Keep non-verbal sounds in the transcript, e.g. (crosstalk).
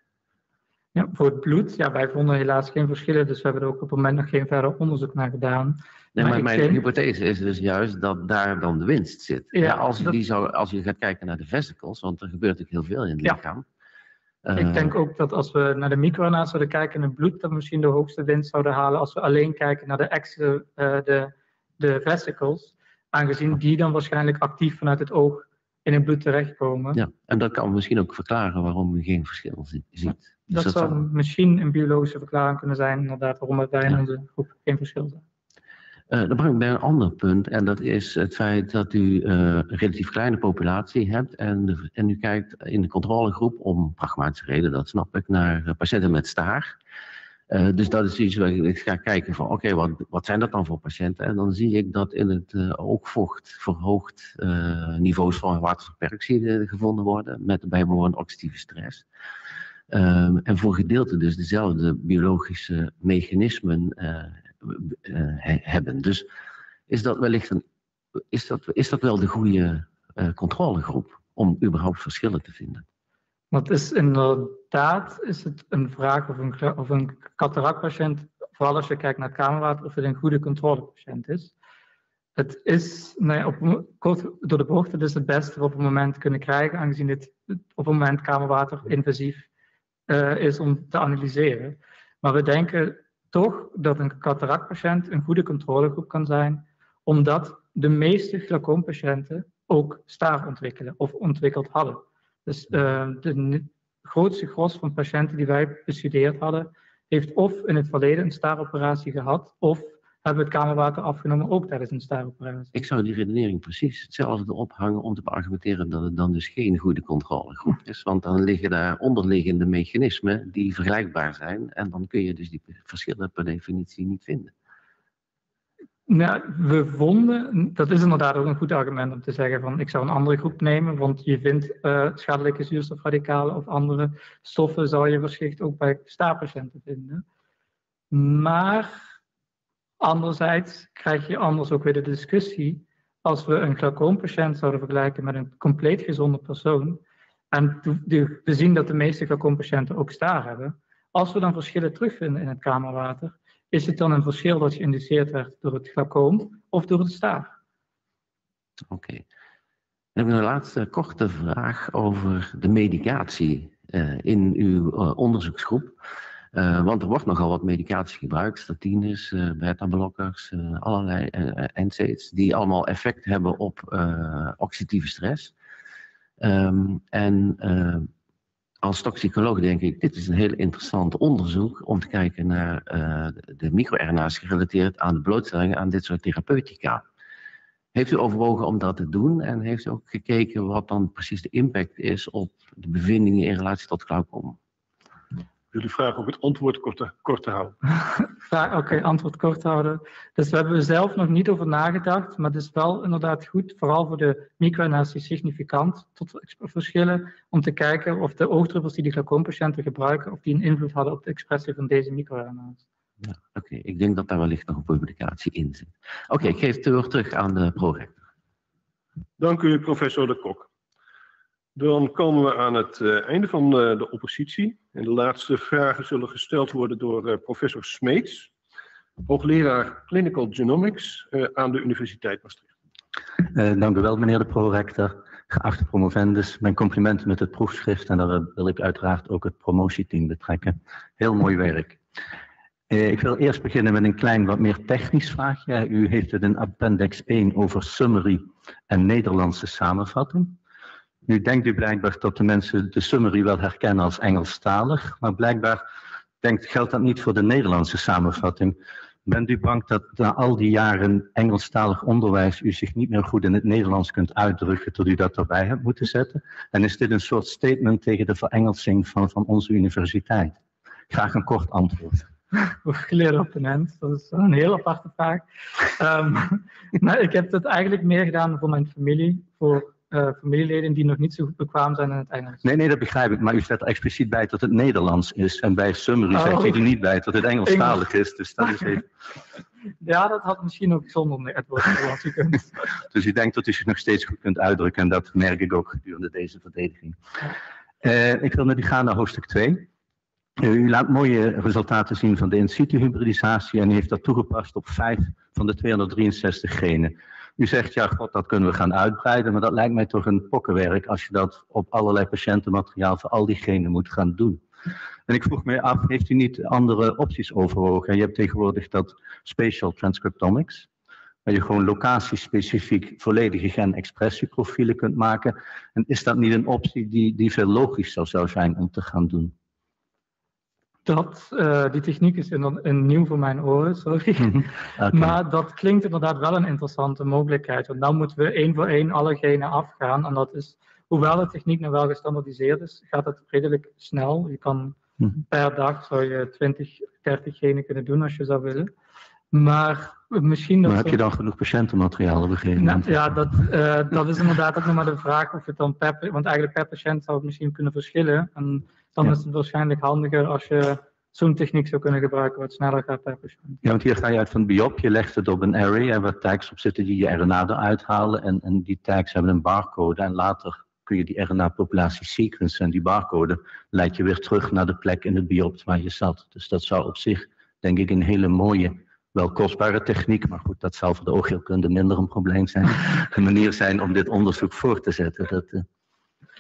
Ja, voor het bloed, ja, wij vonden helaas geen verschillen, dus we hebben er ook op het moment nog geen verder onderzoek naar gedaan. Nee, maar, maar mijn vind... hypothese is dus juist dat daar dan de winst zit. Ja, ja als, dat... die zou, als je gaat kijken naar de vesicles, want er gebeurt natuurlijk heel veel in het ja. lichaam. Uh, ik denk ook dat als we naar de microRNA's zouden kijken in het bloed, dat we misschien de hoogste winst zouden halen als we alleen kijken naar de, extra, uh, de, de vesicles aangezien die dan waarschijnlijk actief vanuit het oog in het bloed terechtkomen. Ja, en dat kan misschien ook verklaren waarom u geen verschil ziet. Dus dat, dat, zou zal... misschien een biologische verklaring kunnen zijn, inderdaad, waarom wij in onze groep geen verschil zijn. Uh, dan breng ik bij een ander punt, en dat is het feit dat u uh, een relatief kleine populatie hebt en, de, en u kijkt in de controlegroep om pragmatische reden, dat snap ik, naar patiënten met staar. Uh, dus dat is iets waar ik ga kijken van, oké, wat, zijn dat dan voor patiënten? En dan zie ik dat in het uh, oogvocht verhoogd uh, niveaus van waterverperksie gevonden worden, met de bijbehorende oxidatieve stress. Um, en voor gedeelte dus dezelfde biologische mechanismen he hebben. Dus is dat wellicht een, is dat, is dat wel de goede controlegroep om überhaupt verschillen te vinden? Want is inderdaad is het een vraag of een, of een cataractpatiënt, vooral als je kijkt naar het kamerwater, of het een goede controlepatiënt is. Het is nou ja, op, kort door de bocht, het is het beste op het moment kunnen krijgen, aangezien dit op het moment kamerwater invasief uh, is om te analyseren. Maar we denken toch dat een cataractpatiënt een goede controlegroep kan zijn, omdat de meeste glaucoompatiënten ook staar ontwikkelen of ontwikkeld hadden. Dus uh, de grootste gros van patiënten die wij bestudeerd hadden, heeft of in het verleden een staaroperatie gehad, of hebben het kamerwater afgenomen ook tijdens een stijloperatie. Ik zou die redenering precies hetzelfde ophangen om te argumenteren dat het dan dus geen goede controlegroep is. Want dan liggen daar onderliggende mechanismen die vergelijkbaar zijn. En dan kun je dus die verschillen per definitie niet vinden. Nou, we vonden, dat is inderdaad ook een goed argument om te zeggen van ik zou een andere groep nemen, want je vindt uh, schadelijke zuurstofradicalen of andere stoffen zou je verschrikt ook bij staarpatiënten vinden. Maar anderzijds krijg je anders ook weer de discussie als we een glaucoompatiënt zouden vergelijken met een compleet gezonde persoon en we zien dat de meeste glaucoompatiënten ook staar hebben, als we dan verschillen terugvinden in het kamerwater, is het dan een verschil dat geïndiceerd werd door het glaucoom of door het staaf? Oké. Dan heb ik een laatste korte vraag over de medicatie uh, in uw uh, onderzoeksgroep. Uh, want er wordt nogal wat medicatie gebruikt, statines, beta-blokkers, allerlei NSAIDs, die allemaal effect hebben op oxidatieve stress. Um, en als toxicoloog denk ik, dit is een heel interessant onderzoek om te kijken naar uh, de microRNA's gerelateerd aan de blootstelling aan dit soort therapeutica. Heeft u overwogen om dat te doen en heeft u ook gekeken wat dan precies de impact is op de bevindingen in relatie tot glaucoom? Jullie vragen ook het antwoord kort te, kort te houden. (laughs) Oké, okay, antwoord kort houden. Dus we hebben zelf nog niet over nagedacht, maar het is wel inderdaad goed, vooral voor de microRNA's significant tot verschillen, om te kijken of de oogdruppels die de glaucoompatiënten gebruiken, of die een invloed hadden op de expressie van deze microRNA's. Ja, Oké, ik denk dat daar wellicht nog een publicatie in zit. Oké, ik geef het weer terug aan de prorector. Dank u, professor De Kok. Dan komen we aan het uh, einde van uh, de oppositie. En de laatste vragen zullen gesteld worden door uh, professor Smeets, hoogleraar Clinical Genomics aan de Universiteit Maastricht. dank u wel, meneer de prorector. Geachte promovendus, mijn complimenten met het proefschrift en daar wil ik uiteraard ook het promotieteam betrekken. Heel mooi werk. ik wil eerst beginnen met een klein wat meer technisch vraagje. U heeft het in appendix 1 over summary en Nederlandse samenvatting. Nu denkt u blijkbaar dat de mensen de summary wel herkennen als Engelstalig, maar blijkbaar denkt, geldt dat niet voor de Nederlandse samenvatting. Bent u bang dat na al die jaren Engelstalig onderwijs u zich niet meer goed in het Nederlands kunt uitdrukken, tot u dat erbij hebt moeten zetten? En is dit een soort statement tegen de verengelsing van, van onze universiteit? Graag een kort antwoord. (laughs) Geleerde opponent, dat is een heel aparte vraag. Um, (laughs) nou, ik heb het eigenlijk meer gedaan voor mijn familie, voor uh, familieleden die nog niet zo goed bekwaam zijn in het Engels. Nee, nee, dat begrijp ik. Maar u zet er expliciet bij dat het Nederlands is. En bij summary oh. zegt u er niet bij dat het Engelstalig is. Dus dat is (laughs) even... Ja, dat had misschien ook zonder het woord Nederlands gekund. dus u denkt dat u zich nog steeds goed kunt uitdrukken. En dat merk ik ook gedurende deze verdediging. Uh, ik wil nu gaan naar hoofdstuk 2. U laat mooie resultaten zien van de in situ hybridisatie en u heeft dat toegepast op 5 van de 263 genen. U zegt, ja, god, dat kunnen we gaan uitbreiden, maar dat lijkt mij toch een pokkenwerk als je dat op allerlei patiëntenmateriaal voor al diegenen moet gaan doen. En ik vroeg me af, heeft u niet andere opties overwogen? Je hebt tegenwoordig dat spatial transcriptomics, waar je gewoon locatiespecifiek volledige genexpressieprofielen kunt maken. En is dat niet een optie die, die veel logischer zou zijn om te gaan doen? Dat, uh, die techniek is in, in, nieuw voor mijn oren, sorry. Mhm. (laughs) okay. Maar dat klinkt inderdaad wel een interessante mogelijkheid. Want dan moeten we één voor één alle genen afgaan. En dat is, hoewel de techniek nu wel gestandardiseerd is, gaat het redelijk snel. Je kan mhm. per dag zou je 20, 30 genen kunnen doen als je zou willen. Maar misschien... Maar heb je dan genoeg patiëntenmateriaal op een nou, Ja, dat, uh, dat is inderdaad ook nog maar de vraag of het dan per... Want eigenlijk per patiënt zou het misschien kunnen verschillen. En dan is het waarschijnlijk handiger als je zo'n techniek zou kunnen gebruiken wat sneller gaat per patiënt. Ja, want hier ga je uit van biop, je legt het op een array en waar tags op zitten die je RNA eruit halen en, en die tags hebben een barcode en later kun je die RNA-populatie sequencen en die barcode leidt je weer terug naar de plek in het biopt waar je zat. Dus dat zou op zich, denk ik, een hele mooie, wel kostbare techniek, maar goed, dat zal voor de oogheelkunde minder een probleem zijn, (laughs) een manier zijn om dit onderzoek voor te zetten. Dat, uh,